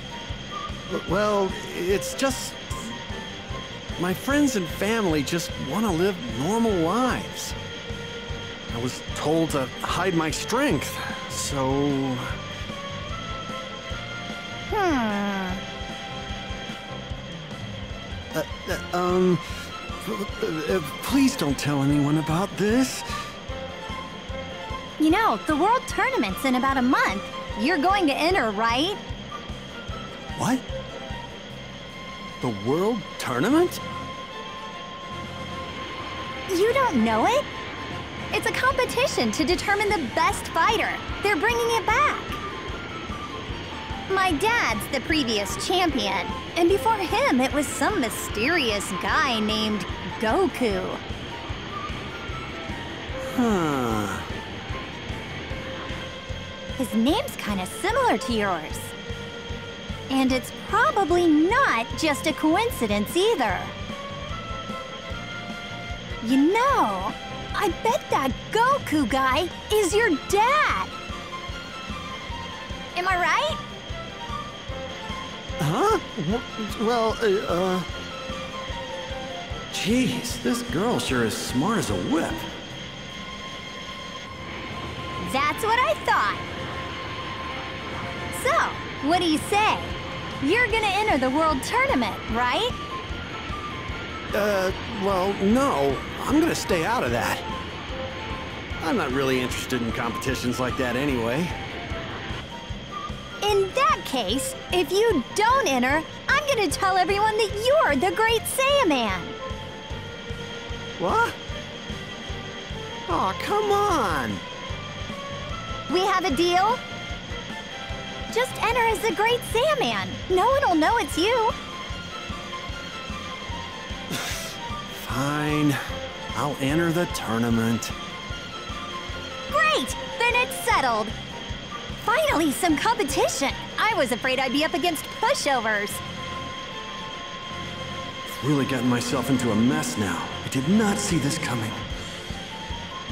Well, it's just. My friends and family just want to live normal lives. I was told to hide my strength, so. Hmm. Uh, uh, um, uh, uh, please don't tell anyone about this. You know, the World Tournament's in about a month. You're going to enter, right? What? The World Tournament? You don't know it? It's a competition to determine the best fighter. They're bringing it back. My dad's the previous champion, and before him, it was some mysterious guy named Goku. Huh. His name's kind of similar to yours. And it's probably not just a coincidence either. You know, I bet that Goku guy is your dad. Am I right? Huh? Well, uh, uh... Jeez, this girl sure is smart as a whip. That's what I thought. So, what do you say? You're gonna enter the World Tournament, right? Uh, well, no. I'm gonna stay out of that. I'm not really interested in competitions like that anyway. In that case, if you don't enter, I'm gonna tell everyone that you're the Great Saiyaman. What? Oh, come on. We have a deal? Just enter as the Great Saiyaman. No one will know it's you. Fine. I'll enter the tournament. Great! Then it's settled. Finally, some competition. I was afraid I'd be up against pushovers. I've Really gotten myself into a mess now. I did not see this coming.